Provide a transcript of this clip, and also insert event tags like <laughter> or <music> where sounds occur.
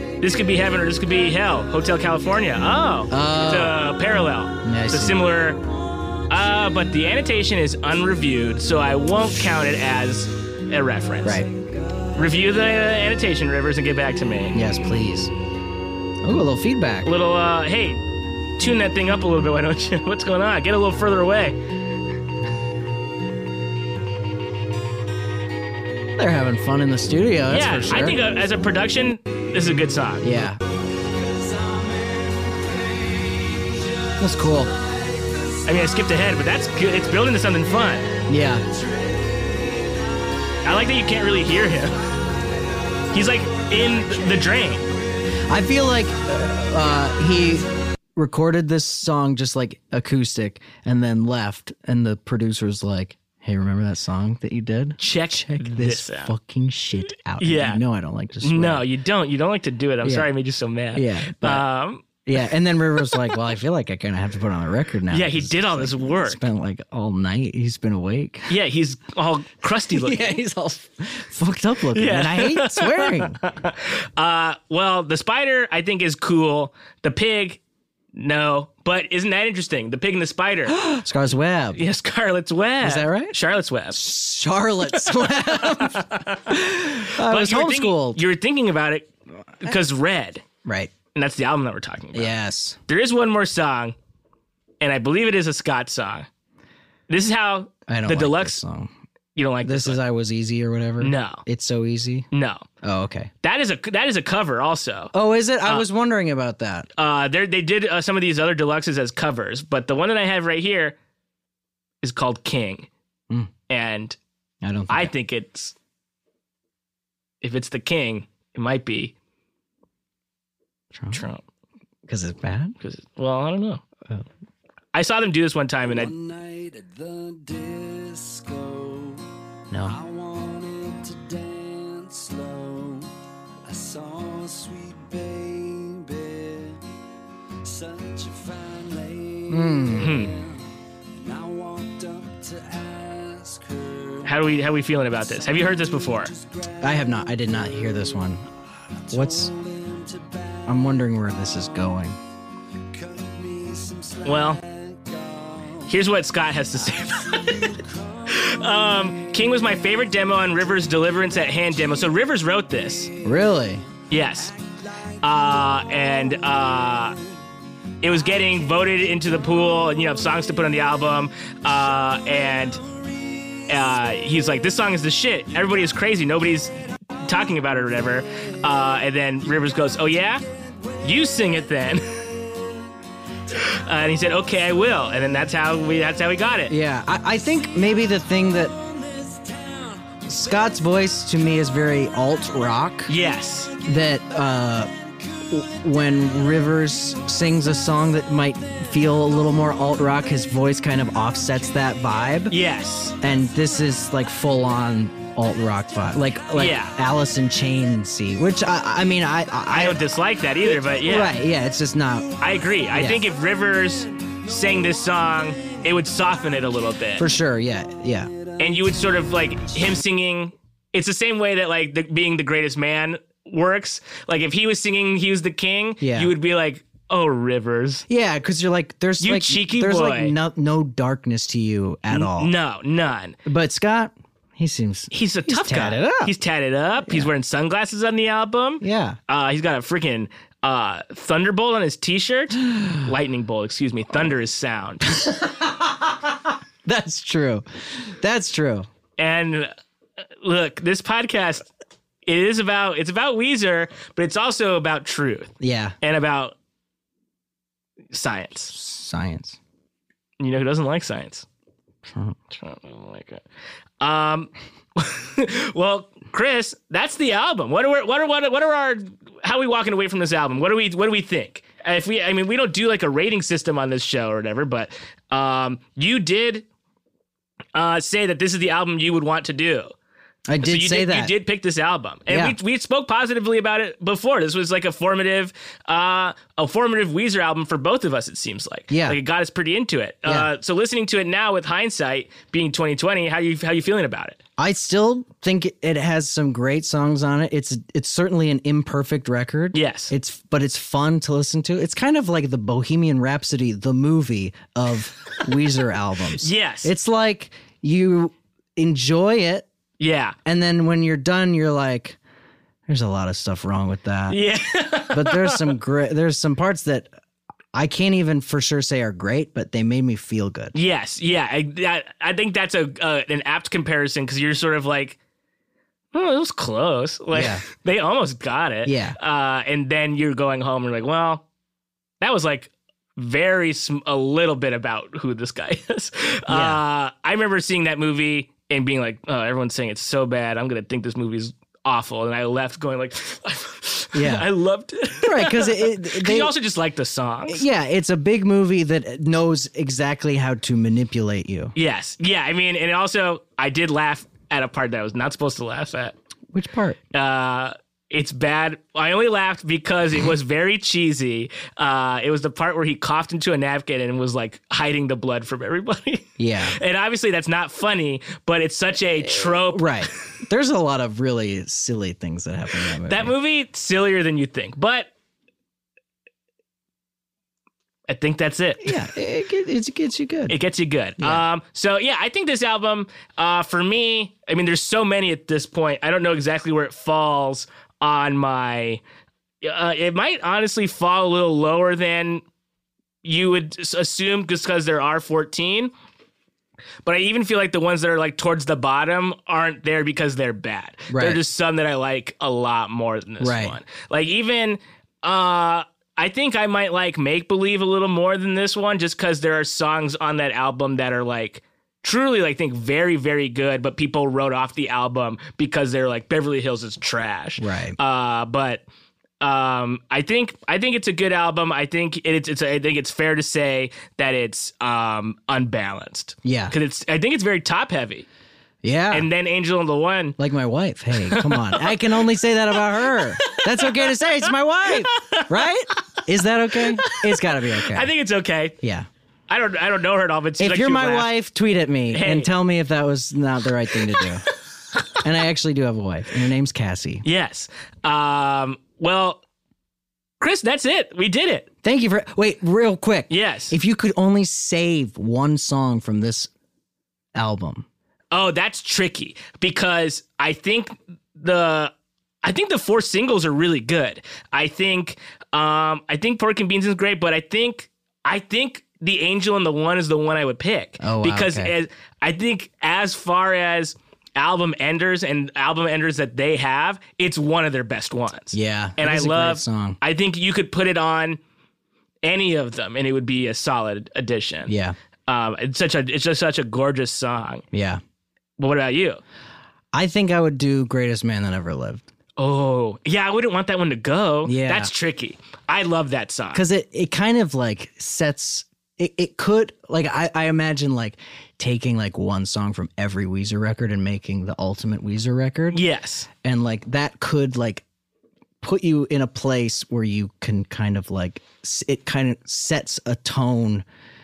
This could be heaven or this could be hell. Hotel California. Oh, Oh. it's a parallel. I it's a see. similar. Uh, but the annotation is unreviewed, so I won't count it as a reference. Right. Review the annotation, Rivers, and get back to me Yes, please. Ooh, a little feedback. little uh hey tune that thing up a little bit why don't you <laughs> what's going on get a little further away They're having fun in the studio. That's yeah for sure. i think uh, as a production this is a good song yeah. That's cool. i mean i skipped ahead but that's good it's building to something fun Yeah. i like that you can't really hear him <laughs> he's like in the drain I feel like uh, he recorded this song just like acoustic and then left, and the producer's like, "Hey, remember that song that you did? check Check this, out fucking shit out." Yeah. You know I don't like to swear. no you don't you don't like to do it i'm Yeah. sorry i made you so mad Yeah, but- um Yeah, and then River's like, "Well, I feel like I kind of have to put on a record now." yeah he 'cause did all this work Spent like all night. He's been awake. <laughs> yeah he's all crusty looking Yeah, he's all f- fucked up looking, Yeah. and I hate swearing. <laughs> Uh, well, the spider I think is cool. The pig, no. But isn't that interesting? The pig and the <gasps> spider. Scar's Web. yeah, Scarlet's Web. Is that right? Charlotte's Web. Charlotte's <laughs> Web. I was you were thinking- homeschooled. you were thinking about it because Red, right. and that's the album that we're talking about. Yes. There is one more song, and I believe it is a Scott song. This is how I don't the like deluxe. this song. You don't like this? This is I was easy or whatever. No. It's so easy. No, Oh, okay. that is a that is a cover also. Oh, is it? I was wondering about that. Uh, there they did uh, some of these other deluxes as covers, but the one that I have right here is called King, Hmm. and I don't. Think I think it's if it's the King, it might be Trump? Trump. because it's bad. 'Cause- well, I don't know. I saw them do this one time, and I One night at the disco, I No. wanted to dance slow. I saw a sweet baby, such a fine lady. Hmm. hmm, And I walked up to ask her. how do we how we feeling about this? Have you heard this before? I have not. I did not hear this one. What's? I'm wondering where this is going. Well, here's what Scott has to say. <laughs> About it. um, King was my favorite demo on Rivers' Deliverance at Hand demo. So Rivers wrote this. Really? Yes. Uh, and uh, it was getting voted into the pool, you know, of songs to put on the album. Uh, and uh, he's like, this song is the shit. Everybody is crazy. Nobody's talking about it or whatever. Uh, and then Rivers goes, oh, yeah? You sing it then. <laughs> Uh, and he said, "Okay, I will." And then that's how we—that's how we got it. Yeah. I, I think maybe the thing that Scott's voice to me is very alt rock. Yes, that uh, w- when Rivers sings a song that might feel a little more alt rock, his voice kind of offsets that vibe. yes. And this is like full on alt rock vibe, like like Yeah. Alice in Chainsy, which I I mean I I, I don't dislike that either, but yeah. right yeah it's just not I agree. I Yeah. think if Rivers sang this song, it would soften it a little bit. for sure yeah yeah and you would sort of like him singing. It's the same way that like the, being the greatest man works. Like if he was singing, he was the king. Yeah. You would be like, oh Rivers. yeah because you're like there's You like cheeky there's boy. like no no darkness to you at all. No, none. But Scott, he seems <laughs> He's a tough tatted guy. up. He's tatted up. He's wearing sunglasses on the album. yeah Uh, he's got a freaking uh, thunderbolt on his <gasps> t-shirt. Lightning bolt, excuse me. Thunder is sound. that's true, that's true. And uh, look, this podcast it is about it's about Weezer, but it's also about truth Yeah, and about science. science. And You know who doesn't like science? Trump. Trump doesn't like it. Um, <laughs> well, Chris, that's the album. What are we- what are what are, what are our how are we walking away from this album? What do we what do we think? Uh, If we I mean we don't do like a rating system on this show or whatever, but um, you did uh, say that this is the album you would want to do. I did so you say did, that. you did pick this album, and Yeah. we, we spoke positively about it before. This was like a formative, uh, a formative Weezer album for both of us. It seems like Yeah. like it got us pretty into it. Yeah. Uh, so listening to it now with hindsight being twenty twenty, how you how you feeling about it? I still think it has some great songs on it. It's it's certainly an imperfect record. Yes. It's but it's fun to listen to. It's kind of like the Bohemian Rhapsody, the movie <laughs> of Weezer albums. Yes. It's like you enjoy it Yeah, and then when you're done you're like there's a lot of stuff wrong with that. yeah, <laughs> But there's some great there's some parts that I can't even for sure say are great, but they made me feel good. <laughs> yes, yeah. I that, I think that's a uh, an apt comparison because you're sort of like. Oh, it was close. <laughs> Like Yeah. they almost got it. Yeah. Uh, and then you're going home and you're like, well, that was like very sm- a little bit about who this guy <laughs> is. Uh, I remember seeing that movie and being like, oh, everyone's saying it's so bad. I'm gonna think this movie's awful. And I left going like, <laughs> Yeah. I loved it. <laughs> 'Cause Right, because it, it they you also just like the songs. Yeah, it's a big movie that knows exactly how to manipulate you. Yes. Yeah. I mean, and also I did laugh at a part that I was not supposed to laugh at. Which part? uh, it's bad. I only laughed because it was very cheesy. Uh, it was the part where he coughed into a napkin and was like hiding the blood from everybody. <laughs> Yeah. and obviously that's not funny, but it's such a trope. Right. <laughs> There's a lot of really silly things that happen in that movie. That movie sillier than you think, but I think that's it. yeah, it, get- it gets you good. It gets you good. Um, so yeah, I think this album, uh, for me, I mean, there's so many at this point. I don't know exactly where it falls on my. Uh, it might honestly fall a little lower than you would s- assume, just because there are 14. But I even feel like the ones that are like towards the bottom aren't there because they're bad. They're Right. just some that I like a lot more than this Right. one. Like even uh I think I might like Make Believe a little more than this one just cuz there are songs on that album that are like truly like think very very good but people wrote off the album because they're like Beverly Hills is trash. Right. Uh but um I think I think it's a good album. I think it's it's I think it's fair to say that it's um unbalanced. Yeah. Cuz it's I think it's very top heavy. yeah. And then Angel on the One like my wife. Hey, come on. I can only say that about her. That's okay to say. It's my wife. Right? Is that okay? It's got to be okay. I think it's okay. yeah. I don't I don't know her at all, but she's If like, you're she my laughed. wife, tweet at me Hey. and tell me if that was not the right thing to <laughs> do. and I actually do have a wife, and her name's Cassie. Yes. Um, well, Chris, that's it. We did it. Thank you for wait, real quick. Yes. If you could only save one song from this album, Oh, that's tricky because I think the I think the four singles are really good. I think um I think Pork and Beans is great, but I think I think the Angel and the One is the one I would pick. Oh, wow, because okay. as, I think as far as album enders and album enders that they have, it's one of their best ones. yeah, and it I is a great love. song. I think you could put it on any of them, and it would be a solid addition. Yeah, um, it's such a it's just such a gorgeous song. yeah. But what about you? I think I would do "Greatest Man That Ever Lived" Oh, yeah, I wouldn't want that one to go. Yeah. that's tricky. I love that song. because it it kind of like sets. It, it could like I, I imagine like taking like one song from every Weezer record and making the ultimate Weezer record. Yes, and like that could like put you in a place where you can kind of like s- it kind of sets a tone